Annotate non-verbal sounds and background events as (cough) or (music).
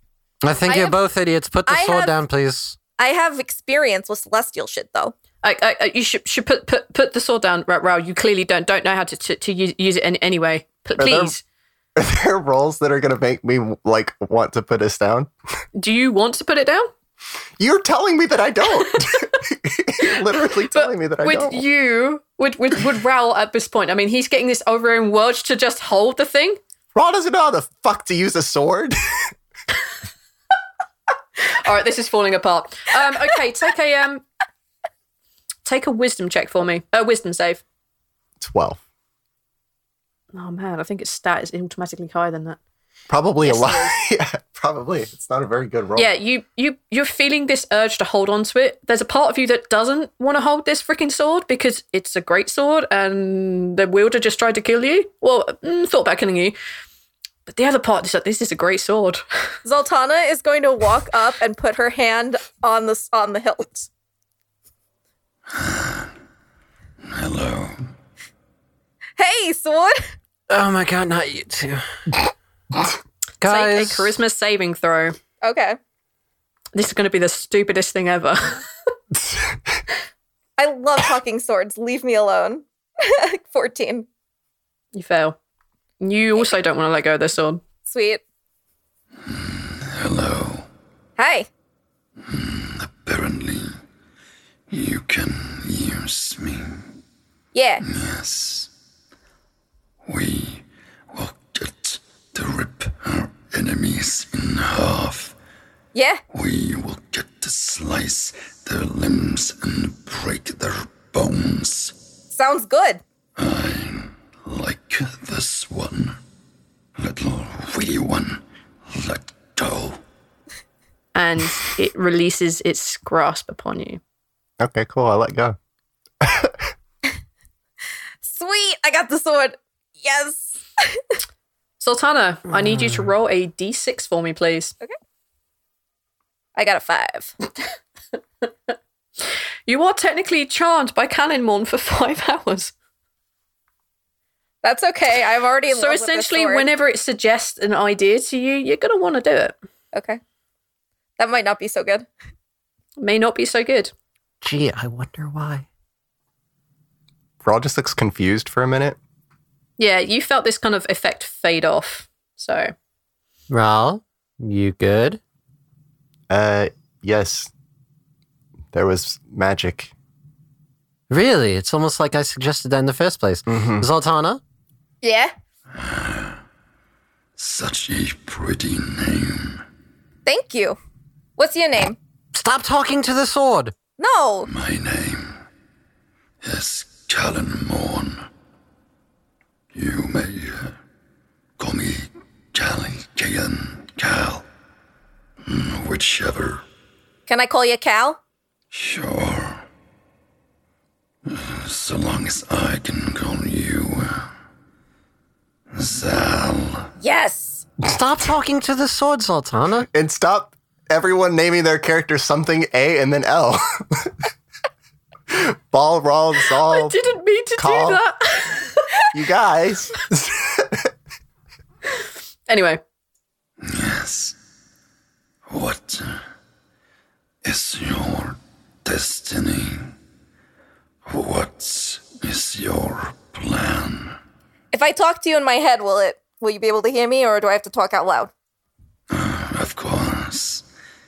I think I you're have- both idiots. Put the I sword have- down, please. I have experience with celestial shit though. I, I, I, you should should put put, put the sword down, Ra- Raoul. You clearly don't don't know how to to, to use, use it any, anyway. P- there- please, are there roles that are going to make me like want to put us down? do you want to put it down? You're telling me that I don't. You're literally telling me that I would don't. you would would would (laughs) Raoul at this point? I mean, he's getting this overbearing urge to just hold the thing. Raul doesn't know how the fuck to use a sword. (laughs) All right, this is falling apart. Um, okay, take a um, take a wisdom check for me. A wisdom save. 12. Oh man, I think its stat is automatically higher than that. Probably a lot. (laughs) yeah, probably. It's not a very good roll. Yeah, you you you're feeling this urge to hold on to it. There's a part of you that doesn't want to hold this freaking sword because it's a great sword and the wielder just tried to kill you. Well, mm, thought about killing you. But the other part is that this is a great sword. Zoltana is going to walk up and put her hand on the on the hilt. Hello. Hey, sword. Oh my god, not you two. Take Guys, a charisma saving throw. Okay, This is going to be the stupidest thing ever. (laughs) I love talking swords. Leave me alone. (laughs) Fourteen. you fail. You also don't want to let go of this sword. Sweet. Hello. Hey. Apparently, you can use me. Yeah. Yes. We will get to rip our enemies in half. Yeah. We will get to slice their limbs and break their bones. Sounds good. I like this one. Little wee one, let go. And it releases its grasp upon you. Okay, cool. I let go. Sweet. I got the sword. Yes. Sultana, I need you to roll a d6 for me, please. I got a five. You are technically charmed by Cannonmorn for (laughs) five hours. That's okay. I'm already in So love with this essentially, sword. whenever it suggests an idea to you, you're going to want to do it. okay, that might not be so good. May not be so good. Gee, I wonder why. Rawl just looks confused for a minute. Yeah, you felt this kind of effect fade off. So, Ral, you good? Uh, yes, there was magic. Really? It's almost like I suggested that in the first place. Mm-hmm. Zoltana? Yeah. Such a pretty name. Thank you. What's your name? Stop talking to the sword. No. My name is Callan Morn. You may uh, call me Callie, Callan, Cal, Mm, whichever. Can I call you Cal? Sure. Uh, So long as I can call you uh, Zal. Yes. Stop talking to the sword, Zoltana. And stop everyone naming their character something A and then L. (laughs) Ball, Rawl, (laughs) Zal, didn't mean to Call. do that. you guys. anyway, Yes. What uh, is your destiny? What is your plan? If I talk to you in my head, will it? Will you be able to hear me, or do I have to talk out loud? Of course,